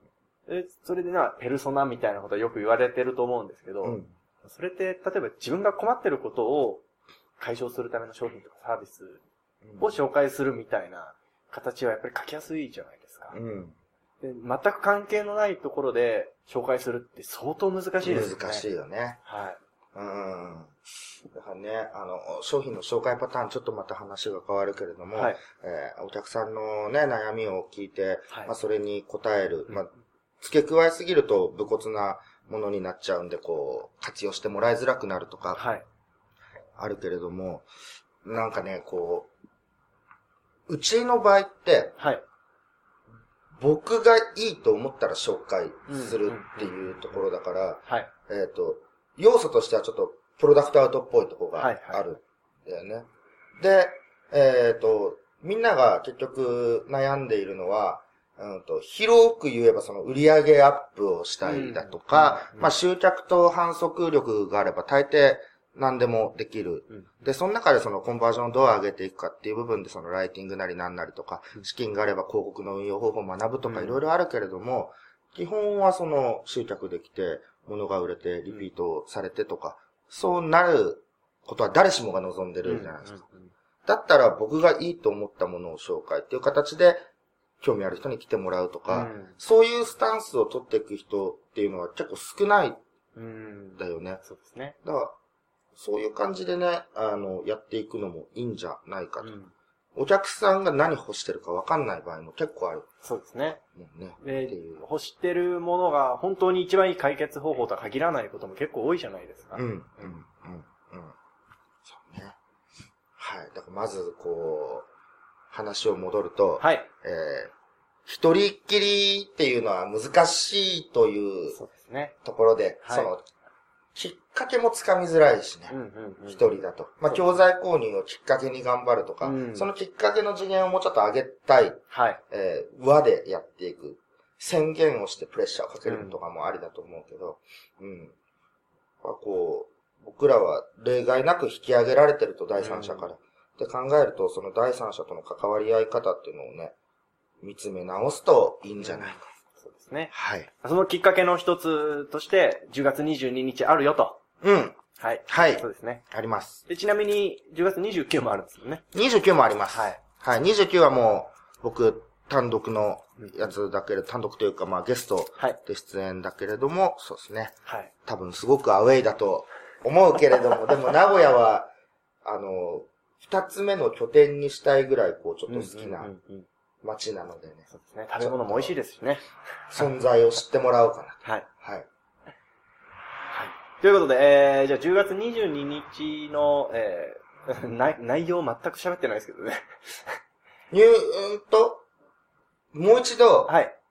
えそれでな、ペルソナみたいなことはよく言われてると思うんですけど、うん、それって、例えば自分が困ってることを解消するための商品とかサービスを紹介するみたいな形はやっぱり書きやすいじゃないですか。うん。で全く関係のないところで紹介するって相当難しいですよね。難しい。よね。はい。うん。だからね、あの、商品の紹介パターン、ちょっとまた話が変わるけれども、はい。えーお客さんのね、悩みを聞いて、はいまあ、それに答える、うんまあ、付け加えすぎると、武骨なものになっちゃうんで、こう、活用してもらいづらくなるとか、はい。あるけれども、なんかね、こう、うちの場合って、はい。僕がいいと思ったら紹介するっていうところだから、はい。えっ、と、要素としてはちょっとプロダクトアウトっぽいとこがはいはいあるんだよね。で、えっ、と、みんなが結局悩んでいるのは、うん、と広く言えばその売上アップをしたいだとか、うんまあ集客と反則力があれば大抵何でもできる。うんで、その中でそのコンバージョンをどう上げていくかっていう部分でそのライティングなりなんなりとかう、ん資金があれば広告の運用方法を学ぶとかうんいろいろあるけれども、基本はその集客できて、物が売れて、リピートされてとか、そうなることは誰しもが望んでるじゃないですか。うんうんうだったら僕がいいと思ったものを紹介っていう形で、興味ある人に来てもらうとか、んそういうスタンスを取っていく人っていうのは結構少ないんうん。うんだよね。そうですね。だから、そういう感じでね、あの、やっていくのもいいんじゃないかと。うんお客さんが何欲してるかわかんない場合も結構あるそうですね。もんね。っでていう、欲してるものが本当に一番いい解決方法とは限らないことも結構多いじゃないですか。うん、うん、うん、うん。そうね。はい。だからまず、こう、話を戻ると、はい。えー一人っきりっていうのは難しいというそうですね。ところで、はいその、きっかけもつかみづらいしねう。んうんうん。一人だと。まあ、教材購入をきっかけに頑張るとか、うんそのきっかけの次元をもうちょっと上げたい、はい。えー、輪でやっていく。宣言をしてプレッシャーをかけるとかもありだと思うけど、うん。まあ、こう、僕らは例外なく引き上げられてると、第三者から。って考えると、その第三者との関わり合い方っていうのをね、見つめ直すといいんじゃないか。そうですね。はい。そのきっかけの一つとして、10月22日あるよと。うん。はい。はいそ。うですね。あります。で、ちなみに、10月29もありますもんね。 29もあります。はい。はい。29はもう、僕単独のやつだけれど、単独というか、まあゲストはい。で出演だけれども、そうですね。はい。多分すごくアウェイだと思うけれど も、でも名古屋は、あの、二つ目の拠点にしたいぐらい、こう、ちょっと好きなうんうんうん街なのでね、そうですね。食べ物も美味しいですしね。存在を知ってもらおうかな。はい。はい。ということで、えー、じゃあ10月22日の、えー、 内内容全く喋ってないですけどね。入、うんと、もう一度、はい。